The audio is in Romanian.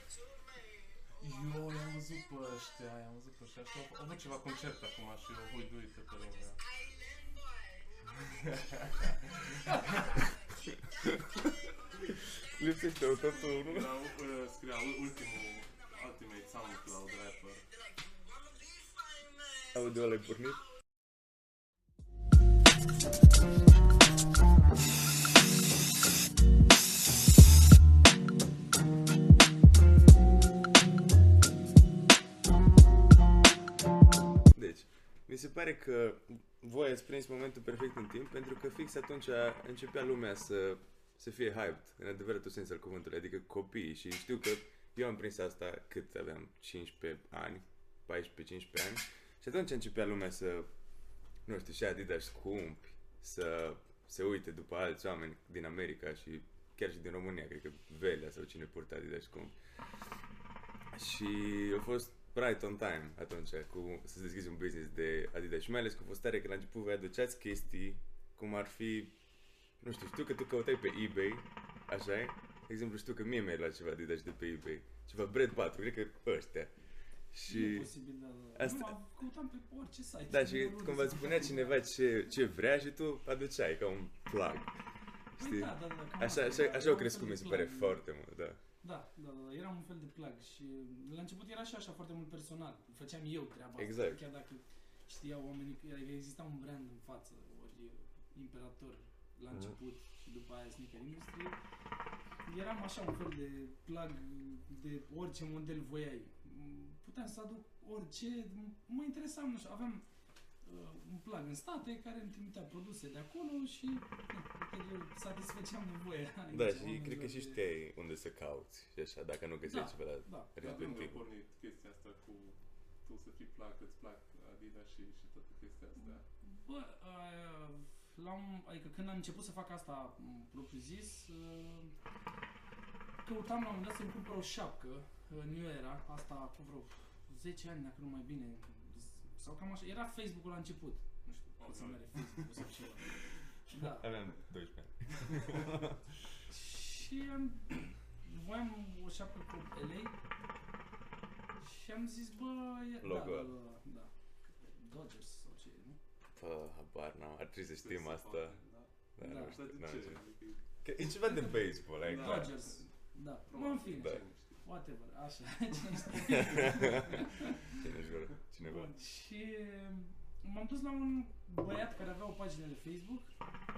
văzut pe ăștia, i-am văzut pe ăștia. Ăștia Au avut ceva concert acum și eu huiduită pe lumea. Island boy. Lipsește o tot unul. Era, uh, scria ul- ultimul Ultimate SoundCloud rapper. Audio l-ai pornit? Deci, mi se pare că voi ați prins momentul perfect în timp pentru că fix atunci începea lumea să, să fie hyped, în adevăratul sens al cuvântului, adică copiii și știu că eu am prins asta cât aveam 15 ani, 14-15 ani și atunci începea lumea să, nu știu, și Adidas scumpi, să se uite după alți oameni din America și chiar și din România, cred că Velea sau cine purta Adidas scumpi. Și a fost right on time atunci cu să deschizi un business de Adidas și mai ales că a fost tare că la început voi aduceați chestii cum ar fi, nu știu, știu că tu căutai pe eBay, așa e? De exemplu, știu că mie mi-ai luat ceva Adidas de pe eBay, ceva Bread 4, cred că ăștia. E Și... posibil, da, da, da. Asta- Nu, am- căutam pe orice site. Păi da, Da, și Numărul cumva de- spunea cineva ce, ce vrea și tu aduceai ca un plug. Păi știi? Da, da, da, cam Așa, asta așa, era, așa era au un crescut, fel mi de se pare plug. foarte mult, da. Da, da, da, da, era un fel de plug și la început era și așa foarte mult personal. Făceam eu treaba Exact. asta, chiar dacă știau oamenii că adică exista un brand în față, ori Imperator la Mhm. început și după aia Sneaker Industry. Eram așa un fel de plug de orice model voiai. M, Puteam să aduc orice, m- mă interesam, nu știu, aveam uh, un plug în state care îmi trimitea produse de acolo și na, ulterior satisfăceam nevoia. Da, Deci, și cred oamenilor că și de- știai unde să cauți și așa, dacă nu găseai Da. ceva la... Da, Dar de unde a Respectiv. pornit chestia asta cu tu să fii plac, îți plac Adidas și, și toată chestia asta? Bă, uh, la un, adică când am început să fac asta m, propriu-zis, uh, căutam la un moment dat să-mi cumpăr o șapcă, uh, New Era, asta cu vreo 10 ani, dacă nu mai bine, z- sau cam așa, era Facebook-ul la început, nu știu, cât să mere Facebook-ul sau ceva. Da. Aveam 12 ani. Și am, voiam o șapcă cu LA și am zis, bă, e, da, Logo. da, da, da, Dodgers sau ce, e, nu? Pă, habar n-am, ar trebui să știm Trebuie asta. poate, da. Da, nu Da. Dar știu, de n-am ce? înțeles. Adică, Că e ceva de baseball, ai Da. clar. Dodgers. Da, mă, în probabil, fine. de Exact. Da. ce nu știi? Whatever, așa, cine știe. Cine jură? Cineva. Bun, și m-am dus la un băiat care avea o pagină de Facebook